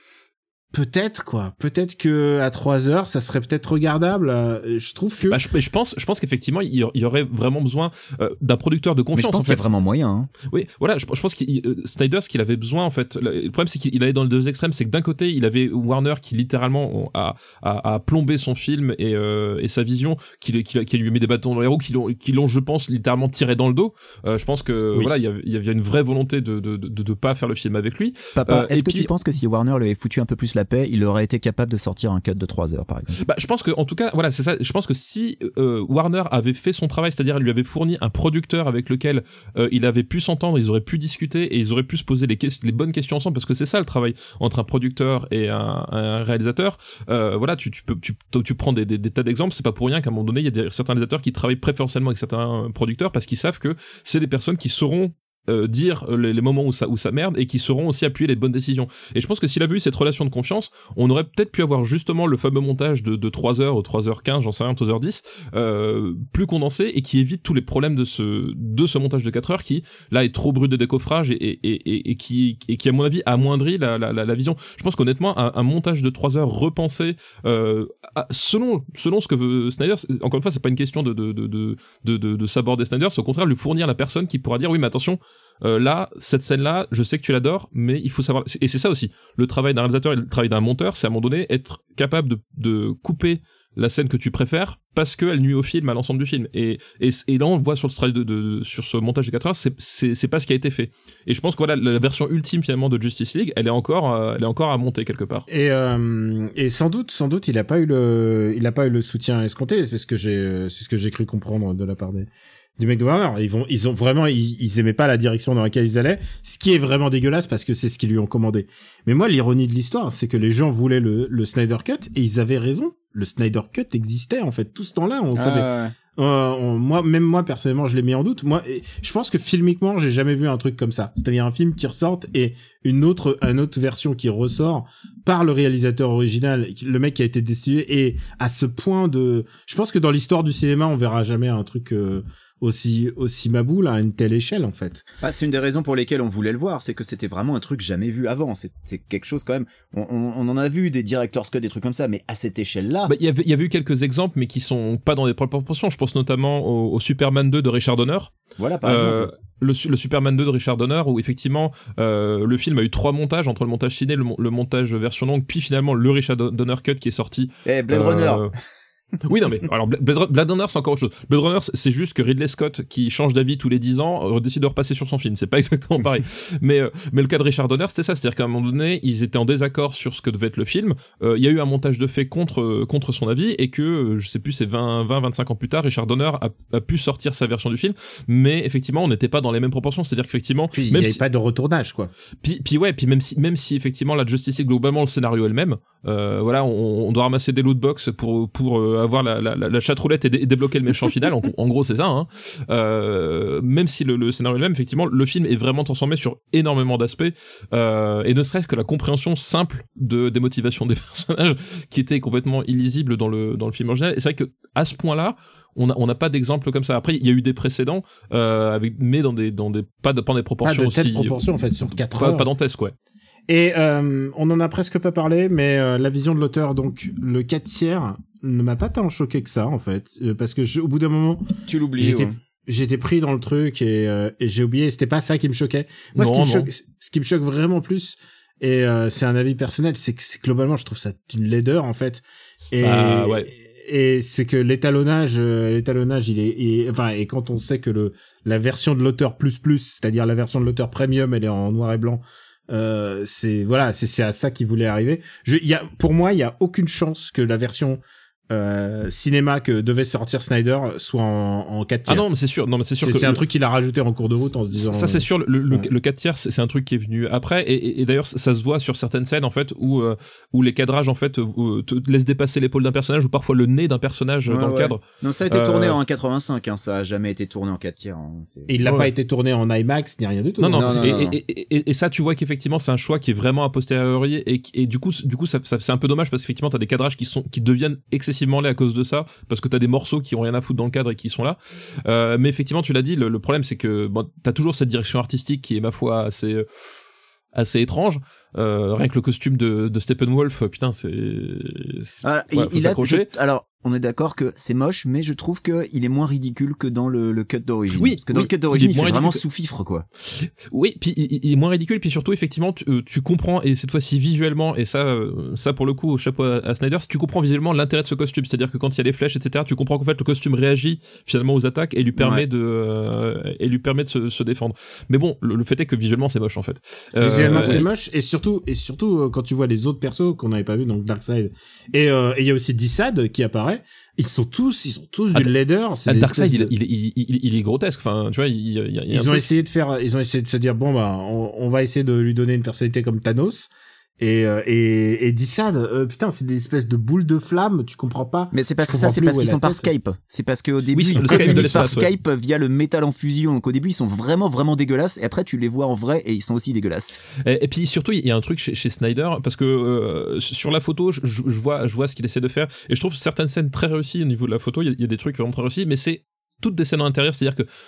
peut-être quoi, peut-être que à 3 heures, ça serait peut-être regardable. Euh, Je trouve que Bah, je, je pense, je pense qu'effectivement, il y a- il y aurait vraiment besoin euh, d'un producteur de mais confiance. je pense en qu'il y a vraiment moyen. Hein. Oui, voilà, je, je pense que Snyder, ce qu'il avait besoin, en fait, le problème, c'est qu'il allait dans les deux extrêmes. C'est que d'un côté, il avait Warner qui littéralement a, a, a plombé son film et, euh, et sa vision, qui, lui- qui, qui lui met des bâtons dans les roues, qui l'ont, qui l'ont, je pense, littéralement tiré dans le dos. Euh, je pense que Oui. voilà, il y avait, il y avait une vraie volonté de de, de, de pas faire le film avec lui. Papa, Euh, est-ce que puis- tu penses que si Warner lui avait foutu un peu plus paix, il aurait été capable de sortir un cut de 3 heures, par exemple Bah, je pense que, en tout cas, voilà, c'est ça. Je pense que si euh, Warner avait fait son travail, c'est-à-dire lui avait fourni un producteur avec lequel euh, il avait pu s'entendre, ils auraient pu discuter et ils auraient pu se poser les, bonnes questions ensemble, parce que c'est ça le travail entre un producteur et un, réalisateur. Euh, voilà, tu, prends des, tas d'exemples. C'est pas pour rien qu'à un moment donné, il y a certains réalisateurs qui travaillent préférentiellement avec certains producteurs parce qu'ils savent que c'est des personnes qui sauront euh, dire les, moments où ça, où ça merde et qui sauront aussi appuyer les bonnes décisions. Et je pense que s'il avait eu cette relation de confiance, on aurait peut-être pu avoir justement le fameux montage de, de 3h ou 3h15, j'en sais rien, 3h10, euh, plus condensé et qui évite tous les problèmes de ce, de ce montage de 4 heures qui, là, est trop brut de décoffrage et, et, et, qui, et qui, à mon avis, amoindrit la, la, la, la vision. Je pense qu'honnêtement, un, montage de 3 heures repensé, euh, selon, selon ce que veut Snyder, encore une fois, c'est pas une question de, de, de, de, de saborder Snyder, c'est au contraire lui fournir la personne qui pourra dire, oui, mais attention, euh, là, cette scène-là, je sais que tu l'adores, mais il faut savoir. Et c'est ça aussi. Le travail d'un réalisateur et le travail d'un monteur, c'est à un moment donné être capable de, couper la scène que tu préfères parce qu'elle nuit au film, à l'ensemble du film. Et, et, là, on le voit sur, ce montage de 4 heures, c'est, pas ce qui a été fait. Et je pense que voilà, la version ultime finalement de Justice League, elle est encore, euh, elle est encore à monter quelque part. Et, euh, sans doute, sans doute, il a pas eu le, pas eu le soutien escompté. C'est ce que j'ai cru comprendre de la part des, du mec de Warner. Ils vont, ils ont vraiment, ils, ils aimaient pas la direction dans laquelle ils allaient, ce qui est vraiment dégueulasse parce que c'est ce qu'ils lui ont commandé. Mais moi, l'ironie de l'histoire, c'est que les gens voulaient le, le Snyder Cut et ils avaient raison. Le Snyder Cut existait en fait tout ce temps-là. On savait. Ah, Euh, on- moi, même moi personnellement, je l'ai mis en doute. Moi, je pense que filmiquement, j'ai jamais vu un truc comme ça. C'est-à-dire un film qui ressorte et une autre, une autre version qui ressort par le réalisateur original, le mec qui a été destiné et à ce point de. Je pense que dans l'histoire du cinéma, on verra jamais un truc euh, aussi aussi maboule à une telle échelle en fait. Bah, c'est une des raisons pour lesquelles on voulait le voir, c'est que c'était vraiment un truc jamais vu avant. C'est c'est quelque chose quand même. On, on, on en a vu des director's cut, des trucs comme ça, mais à cette échelle-là. Bah, Il y, avait, il y avait eu quelques exemples, mais qui sont pas dans les proportions. Je pense notamment au, au Superman 2 de Richard Donner. voilà, par Euh, exemple. le, le Superman 2 de Richard Donner, où effectivement euh, le film a eu trois montages entre le montage ciné, le, le montage version longue, puis finalement le Richard Donner cut qui est sorti. Eh, Blade Euh, Runner. oui, non, mais alors Blade, Blade Runner, c'est encore autre chose. Blade Runner, c'est- juste que Ridley Scott, qui change d'avis tous les 10 ans, euh, décide de repasser sur son film. C'est pas exactement pareil. mais, euh, mais le cas de Richard Donner, c'était ça. C'est-à-dire qu'à un moment donné, ils étaient en désaccord sur ce que devait être le film. Euh, Il y a eu un montage de fait contre, contre son avis, et que, je sais plus, c'est 20, 20, 25 ans plus tard, Richard Donner a, a pu sortir sa version du film. Mais effectivement, on n'était pas dans les mêmes proportions. C'est-à-dire qu'effectivement, Puis il n'y avait si, pas de retournage quoi. puis, puis ouais, puis même si, même si effectivement la Justice League globalement le scénario est le même, voilà, on, on doit ramasser des loot box pour pour avoir la, la, la chatroulette et, dé- et débloquer le méchant final. En, en gros, c'est ça. Hein. Euh, même si le, le scénario est le même, effectivement, le film est vraiment transformé sur énormément d'aspects euh, et ne serait-ce que la compréhension simple de des motivations des personnages qui étaient complètement illisibles dans le dans le film original. Et c'est vrai que à ce point-là, on n'a pas d'exemple comme ça. Après, il y a eu des précédents, euh, avec mais dans des dans des pas de pas des proportions de aussi proportion en fait sur 4 pas, heures. pas dantesques, quoi. Et euh, on en a presque pas parlé, mais euh, la vision de l'auteur, donc le 4 tiers, ne m'a pas tant choqué que ça en fait, Euh, parce que je- au bout d'un moment, Tu l'oublies. j'étais ouais. j'étais pris dans le truc et, euh, et j'ai oublié. C'était pas ça qui me choquait. Moi, ce, Non, qui me choque, ce qui me choque vraiment plus, et euh, c'est un avis personnel, c'est que c'est- globalement, je trouve ça une laideur en fait. Et, Bah, ouais. et c'est que l'étalonnage, euh, l'étalonnage, il est, il- enfin, et quand on sait que le la version de l'auteur plus plus, c'est-à-dire la version de l'auteur premium, elle est en noir et blanc. Euh, c'est voilà, c'est à ça qu'il voulait arriver. Je, y a, pour moi, il y a aucune chance que la version euh, cinéma que devait sortir Snyder soit en, en 4 Ah tiers. non, mais c'est sûr. Non, mais c'est sûr c'est un truc qu'il a rajouté en cours de route en se disant. Ça c'est sûr, le, le, ouais. le 4 tiers c'est c'est un truc qui est venu après et, et- et d'ailleurs ça se voit sur certaines scènes en fait où euh, où les cadrages en fait euh, te laissent dépasser l'épaule d'un personnage ou parfois le nez d'un personnage euh, Ouais, dans le cadre. Non, ça a été Euh, tourné en 85, hein, ça a jamais été tourné en 4 tiers. hein, Et il n'a Ouais. pas été tourné en IMAX ni rien du tout. Non non, Non, non, et, non, et- et- et- et ça tu vois qu'effectivement c'est un choix qui est vraiment a posteriori et, du coup du coup ça, ça- c'est un peu dommage parce qu'effectivement t'as des cadrages qui sont qui deviennent excessivement à cause de ça parce que t'as des morceaux qui ont rien à foutre dans le cadre et qui sont là. Euh, mais effectivement tu l'as dit le, le problème c'est que bon, t'as toujours cette direction artistique qui est ma foi assez euh, assez étrange. Euh, rien que le costume de, de Steppenwolf, putain, c'est. c'est- Ah, ouais, il, il a, je- alors, on est d'accord que c'est moche, mais je trouve que il est moins ridicule que dans le, le cut d'origine. Oui, parce que dans oui, le cut d'origine, il est il, fait moins vraiment sous-fifre, quoi. Oui, puis il, il est moins ridicule, puis surtout effectivement tu, euh, tu comprends et cette fois-ci visuellement et ça, euh, ça pour le coup au chapeau à, à Snyder, si tu comprends visuellement l'intérêt de ce costume, c'est-à-dire que quand il y a les flèches, etc., tu comprends qu'en fait le costume réagit finalement aux attaques et lui permet Ouais. de euh, et lui permet de se, se défendre. Mais bon, le, le fait est que visuellement c'est moche en fait. Euh, Visuellement, c'est moche et surtout et surtout euh, quand tu vois les autres persos qu'on n'avait pas vu donc Darkseid et euh, et il y a aussi Dissad qui apparaît. Ils sont tous ils sont tous Ah, laideur. c'est Ah, Darkseid, il, de- il, il, il, il est grotesque. Enfin, tu vois, il, y a, Ils ont essayé de faire, ils ont essayé de se dire bon bah on, on va essayer de lui donner une personnalité comme Thanos et euh, et et Dissad, euh, putain c'est des espèces de boules de flamme, tu comprends pas. Mais c'est parce que ça, c'est parce qu'ils sont par. Skype. C'est parce qu'au début, c'est ils le Skype de par ouais. Skype via le métal en fusion. Donc au début, ils sont vraiment, vraiment dégueulasses. Et après, tu les vois en vrai et ils sont aussi dégueulasses. Et, et puis surtout, il y a un truc chez, chez Snyder parce que euh, sur la photo, je, je vois, je vois ce qu'il essaie de faire et je trouve certaines scènes très réussies au niveau de la photo. Il y a, il y a des trucs vraiment très réussis, mais c'est toutes des scènes à l'intérieur, c'est-à-dire que